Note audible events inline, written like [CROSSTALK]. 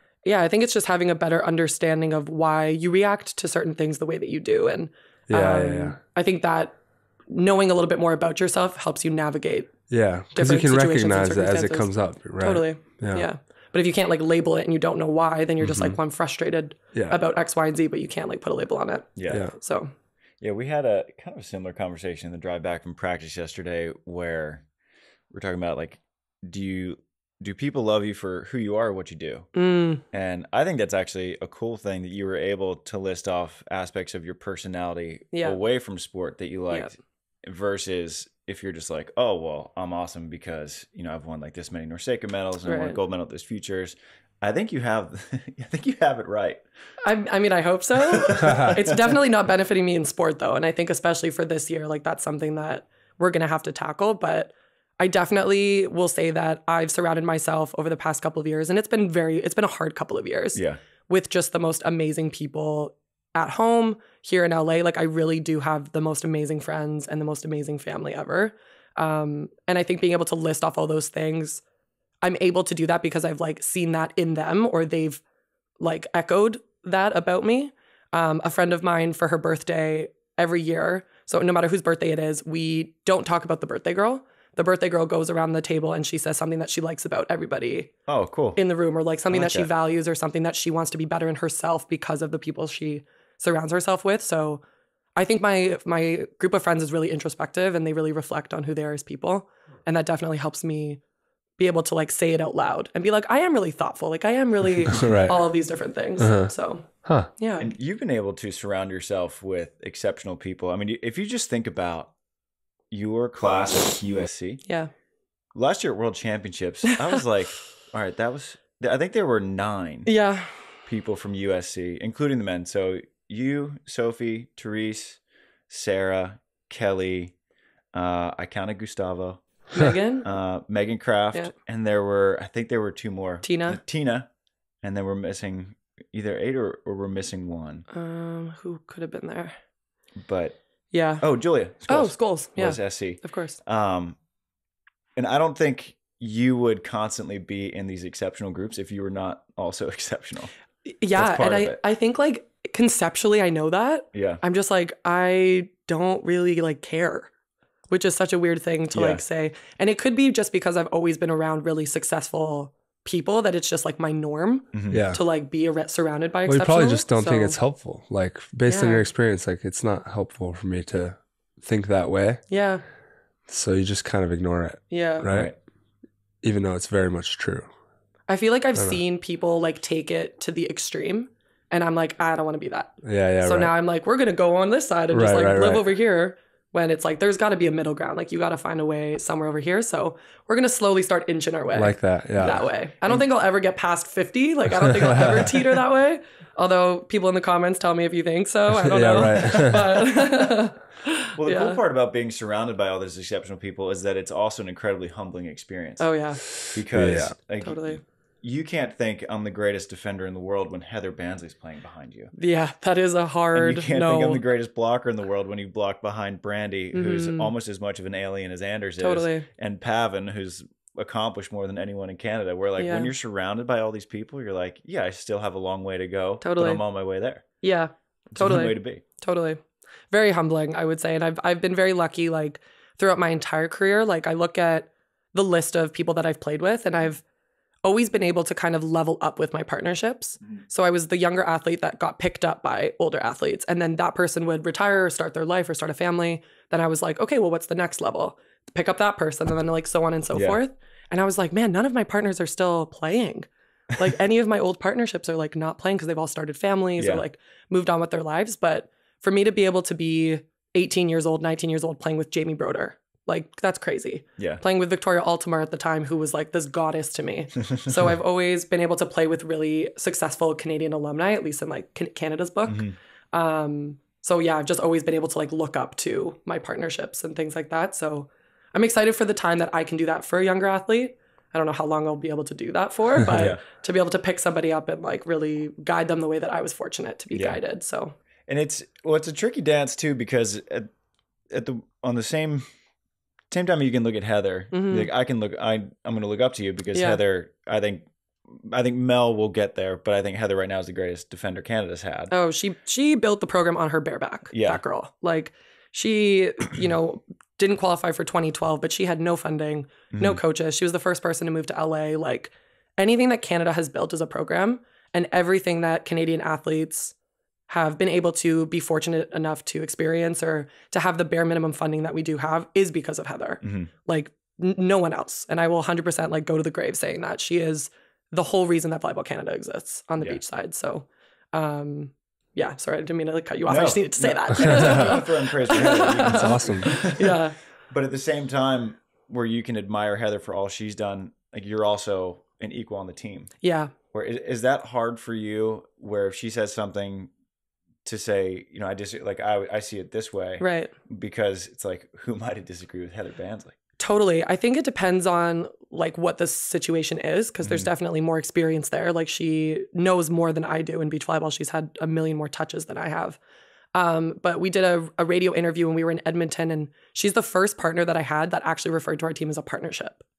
yeah i think it's just having a better understanding of why you react to certain things the way that you do and Yeah, yeah, Um, yeah. I think that knowing a little bit more about yourself helps you navigate Yeah, because you can recognize it as it comes up, right? totally. Yeah. Yeah. But if you can't like label it and you don't know why, then you're just like, well, I'm frustrated Yeah. about X, Y, and Z, but you can't like put a label on it. Yeah. yeah, Yeah. We had a kind of a similar conversation in the drive back from practice yesterday, where we're talking about like, do you do people love you for who you are, or what you do? mm, And I think that's actually a cool thing that you were able to list off aspects of your personality Yeah. away from sport that you liked versus if you're just like, oh, well, I'm awesome because, you know, I've won like this many NORCECA medals and I won a gold medal at this futures. I think you have, [LAUGHS] I think you have it right. I, I mean, I hope so. [LAUGHS] it's definitely not benefiting me in sport though. And I think especially for this year, like that's something that we're going to have to tackle. But I definitely will say that I've surrounded myself over the past couple of years and it's been very, it's been a hard couple of years. Yeah. with just the most amazing people at home here in LA. Like I really do have the most amazing friends and the most amazing family ever. Um, and I think being able to list off all those things, I'm able to do that because I've like seen that in them or they've like echoed that about me. Um, a friend of mine for her birthday every year, so no matter whose birthday it is, we don't talk about the birthday girl. The birthday girl goes around the table and she says something that she likes about everybody Oh, cool. in the room or like something like that she values or something that she wants to be better in herself because of the people she surrounds herself with. So I think my my group of friends is really introspective and they really reflect on who they are as people. And that definitely helps me be able to like say it out loud and be like, I am really thoughtful. Like I am really [LAUGHS] right. all of these different things. Uh-huh. So Huh. yeah. And you've been able to surround yourself with exceptional people. I mean, if you just think about your class at USC, Yeah. last year at World Championships, I was like, [LAUGHS] all right, that was, I think there were nine Yeah. people from USC, including the men. So you, Sophie, Therese, Sarah, Kelly, uh, I counted Gustavo, Megan. [LAUGHS] uh, Megan Kraft, Yeah. and there were, I think there were two more. Tina. Uh, Tina, and then we're missing either eight or, or we're missing one. um, who could have been there? But Yeah. oh, Julia, Oh, Scoles schools. Yeah. was SC. Of course. Um, and I don't think you would constantly be in these exceptional groups if you were not also [LAUGHS] exceptional. Yeah. And I. I think like conceptually I know that. Yeah. I'm just like, I don't really like care, which is such a weird thing to Yeah. like say. And it could be just because I've always been around really successful people that it's just like my norm Mhm. Yeah. to like be ar- surrounded by Well, you probably just don't think it's helpful. Like based on your experience, like it's not helpful for me to think that way. Yeah. So you just kind of ignore it, Yeah. right? Right. Even though it's very much true. I feel like I've I don't know. seen people like take it to the extreme. And I'm like, I don't want to be that. Yeah, yeah. so right. now I'm like, we're gonna go on this side and just like right, live right. over here. When it's like there's got to be a middle ground. Like you got to find a way somewhere over here. So we're gonna slowly start inching our way like that. Yeah. that way. I don't think I'll ever get past 50. Like I don't think I'll ever teeter that way. [LAUGHS] Although people in the comments tell me if you think so. I don't [LAUGHS] Yeah, know. right. [LAUGHS] but Well, the Yeah. cool part about being surrounded by all these exceptional people is that it's also an incredibly humbling experience. oh yeah, because Yeah. like, totally. You can't think I'm the greatest defender in the world when Heather Bansley's playing behind you. Yeah, that is a And hard you can't no. think I'm the greatest blocker in the world when you block behind Brandie, who's Mhm. almost as much of an alien as Anders is, totally. and Pavan, who's accomplished more than anyone in Canada. Where like Yeah. when you're surrounded by all these people, you're like, yeah, I still have a long way to go. Totally. but I'm on my way there. Yeah, It's Totally. way to be. totally. Very humbling, I would say. And I've I've been very lucky like throughout my entire career. Like I look at the list of people that I've played with and I've always been able to kind of level up with my partnerships. Mhm. So I was the younger athlete that got picked up by older athletes. And then that person would retire or start their life or start a family. Then I was like, okay, well, what's the next level? Pick up that person and then like so on and so Yeah. forth. And I was like, man, none of my partners are still playing. Like [LAUGHS] any of my old partnerships are like not playing because they've all started families Yeah. or like moved on with their lives. But for me to be able to be 18 years old, 19 years old playing with Jamie Broder, like that's crazy. Yeah. Playing with Victoria Altomare at the time, who was like this goddess to me. [LAUGHS] So I've always been able to play with really successful Canadian alumni, at least in like Canada's book. Mhm. Um, so yeah, I've just always been able to like look up to my partnerships and things like that. So I'm excited for the time that I can do that for a younger athlete. I don't know how long I'll be able to do that for, [LAUGHS] but Yeah. to be able to pick somebody up and like really guide them the way that I was fortunate to be Yeah. guided. So And it's well, it's a tricky dance too because at, at the on the same same time you can look at Heather. Mhm. Like I can look, I I'm going to look up to you because Yeah. Heather. I think I think Mel will get there, but I think Heather right now is the greatest defender Canada's had. Oh, she she built the program on her bareback. Yeah. That girl. Like she, you know, [CLEARS THROAT] didn't qualify for 2012, but she had no funding, no Mhm. coaches. She was the first person to move to LA. Like anything that Canada has built as a program and everything that Canadian athletes have been able to be fortunate enough to experience or to have the bare minimum funding that we do have is because of Heather. Mhm. Like n- no one else. And I will 100% like go to the grave saying that she is the whole reason that Volleyball Canada exists on the Yeah. beach side. So, um, yeah, sorry, I didn't mean to like cut you off. I just needed to say no. that. [LAUGHS] [LAUGHS] I'm throwing praise. That's awesome. [LAUGHS] yeah. But at the same time, where you can admire Heather for all she's done, like you're also an equal on the team. Yeah. Where is, is that hard for you? Where if she says something, to say, you know, I just like I I see it this way, Right. because it's like [LAUGHS] who am I to disagree with Heather Bansley? Totally. I think it depends on like what the situation is because there's Mhm. definitely more experience there. Like she knows more than I do in beach volleyball. She's had a million more touches than I have. Um, but we did a, a radio interview when we were in Edmonton, and she's the first partner that I had that actually referred to our team as a partnership,